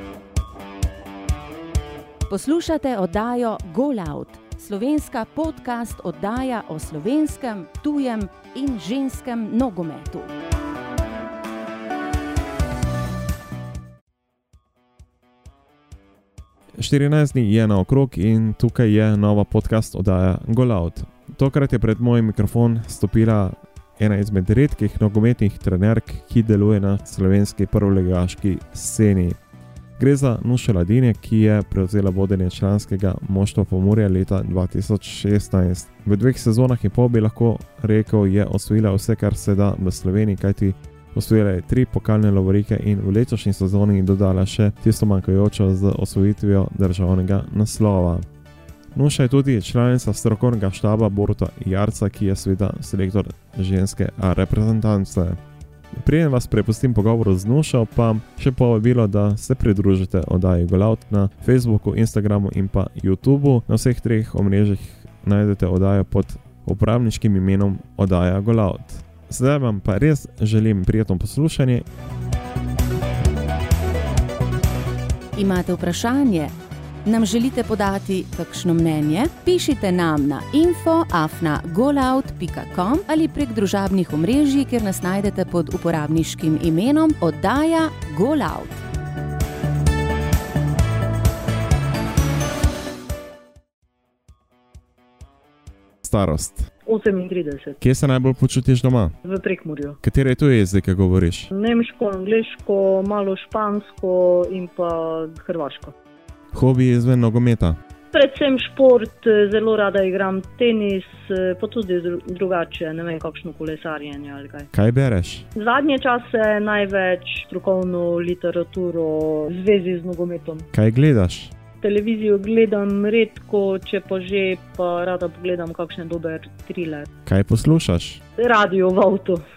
Poslušate oddajo Golout, slovenska podcast oddaja o slovenskem, tujem in ženskem nogometu. Štirinajst dni je na okrog in tukaj je nova podcast oddaja Golout. Tokrat je pred moj mikrofon stopila ena izmed redkih nogometnih trenerk, ki deluje na slovenski prvolegaški sceni. Gre za Nuša Ladine, ki je prevzela vodenje članskega moštva Pomorja leta 2016. V dveh sezonah in pol bi lahko rekel, je osvojila vse, kar se da v Sloveniji, kajti osvojila je tri pokalne lovorike in v letošnji sezoni dodala še tisto manjkajočo z osvojitvijo državnega naslova. Nuša je tudi članica strokovnega štaba Boruta Jarca, ki je sveda selektor ženske reprezentance. Preden vas prepustim pogovoru z Nušo, pa še povabilo, da se pridružite oddaji Golout na Facebooku, Instagramu in pa YouTubu. Na vseh treh omrežjih najdete oddajo pod uporabniškim imenom Oddaja Golout. Zdaj vam pa res želim prijetno poslušanje. Imate vprašanje? Nam želite podati kakšno mnenje? Pišite nam na info.afna.golout.com ali prek družabnih omrežij, kjer nas najdete pod uporabniškim imenom Oddaja Golout. Starost. 38, Kje se najbolj počutiš doma? v Prekmurju. Katere tuje jezike govoriš? Nemško, angliško, malo špansko in pa hrvaško. Hobi izven nogometa. Predvsem šport, zelo rada igram tenis, pa tudi dru- drugače, ne vem, kakšno kolesarjenje ali kaj. Kaj bereš? Zadnje čase največ strokovno literaturo v zvezi z nogometom. Kaj gledaš? Televizijo gledam redko, če pa že, pa rada pogledam kakšen dober thriller. Kaj poslušaš? Radio v avtu,